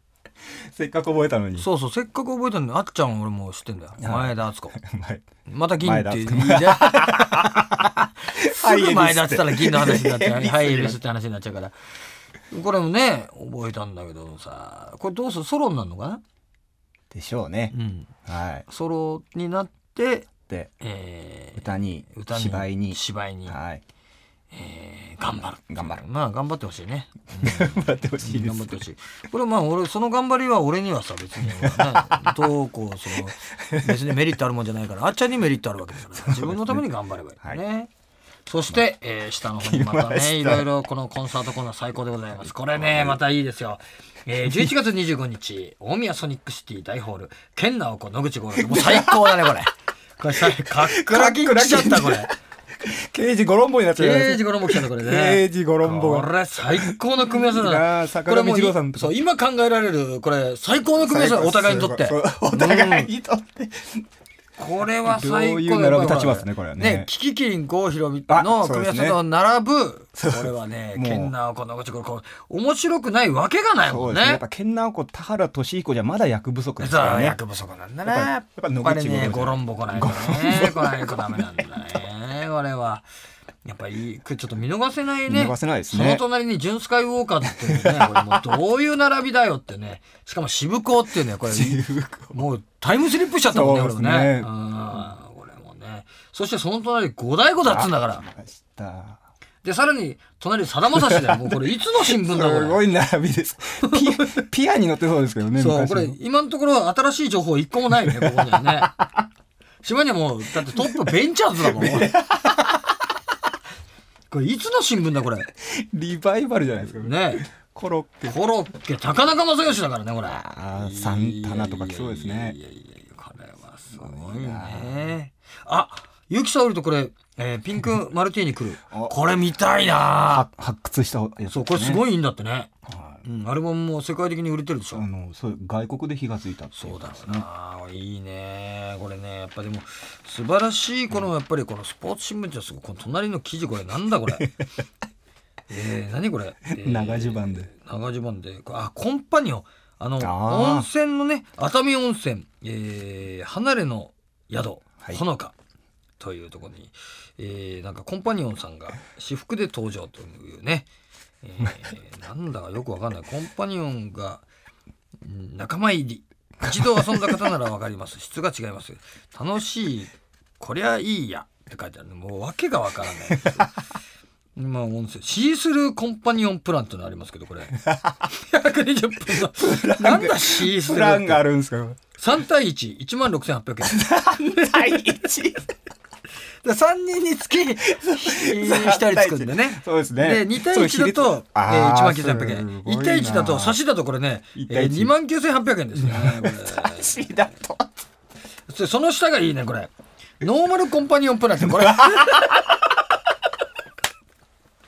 せっかく覚えたのにうん、。そうそうせっかく覚えたのにあっちゃん俺も知ってんだよ前田敦子 はい。また銀っていいね すはいぐ前田って言っ たら銀の話になっちゃうエビスハイエビスって話になっちゃうからこれもね覚えたんだけどさこれどうするソロになるのかな、でしょうねう。ん、はい。ソロになって、で、えー歌に、歌に芝居に、芝居に、はい。 えー頑張る頑張るまあ頑張ってほしいね、頑張ってほしいで頑張すっ。てほしいこれまあ俺その頑張りは俺にはさ別になどうこうその別にメリットあるもんじゃないからあっちゃんにメリットあるわけだから自分のために頑張ればいいね、そして、えー下の方にまた来ましたねいろいろこのコンサートコーナー最高でございますこれねまたいいですよ、 えー、11月25日大宮ソニックシティ大ホール健直子野口五郎もう最高だねこれこれさ かっくらきん来ちゃったこれ刑事ゴロンボになっちゃいます刑事ゴロンボ来ちゃったこれね刑事ゴロンボがこれ最高の組み合わせだいいなな坂上これ二も郎うさんとかそう今考えられるこれ最高の組み合わせだお互いにとってそうお互いにとって。これは最ど高ういう並び立ちますねこれはねキキキリン郷ひろみあのそ組うみ合ですわねせと並ぶこれはねもう健直子のこちここ面白くないわけがないそもうんですね。やねっぱ、ケンナオコ、田原俊彦じゃまだ役不足です実からはね。役不足なんだねややっっぱぱ野り口五郎じゃねんご論ぼこないとねこないとダメなんだねこれはやっぱいいこれちょっと見逃せないね見逃せないですねその隣にジュン・スカイウォーカーズっていう ねこれもうどういう並びだよってねしかも渋子っていうねこれもうタイムスリップしちゃったもんねそ俺もうですねねうんこれもねそしてその隣五大五だっつうんだからました。でさらに隣さだまさしだよもうこれいつの新聞だこすれごい 並びです。ピピアに乗ってそうですけどね。そう、昔これ、今のところ新しい情報一個も ないね、ここにはね。島にはもう、だってトップベンチャーズだもん。 これ、いつの新聞だ、これ。リバイバルじゃないですか。ねコロッケ。コロッケ、高中正義だからね、これ。あーサンタナとか来そうですいねやいやいやいや、これはすごいね。あ、ゆきさおりとこれ、えーピン クマルティーニ来る。おこれ見たいなは発掘したやつ、ね。そう、これすごいんだってね。はうん、アルバムも世界的に売れてるでしょ、あのそう外国で火がついたっていそうだろこうとな、いいねこれねやっぱでも素晴らしいこのやっぱりこのスポーツ新聞社のすごいこの隣の記事これなんだこ れえー、何これ、えー長襦袢で長襦袢でこれあコンパニオンあのあー温泉のね熱海温泉、えー離れの宿はいほのかというところに、えーなんかコンパニオンさんが私服で登場というね、え ーなんだかよくわかんないコンパニオンがうん仲間入り一度遊んだ方ならわかります質が違います楽しいこりゃいいやって書いてあるもう訳がわからないですよまあ温泉シースルーコンパニオンプランというのありますけどこれ 120分のなんだシースプルーラっンてがあるんですか3対11万6800円第 一で3人につき1人つくんでね。そうですねで2対1だと、えー、1万9800円。1対1だと、差ししだとこれね、え一対一2万9800円ですね。これしだとそその下がいいね、これ。ノーマルコンパニオンプランって、こ れ。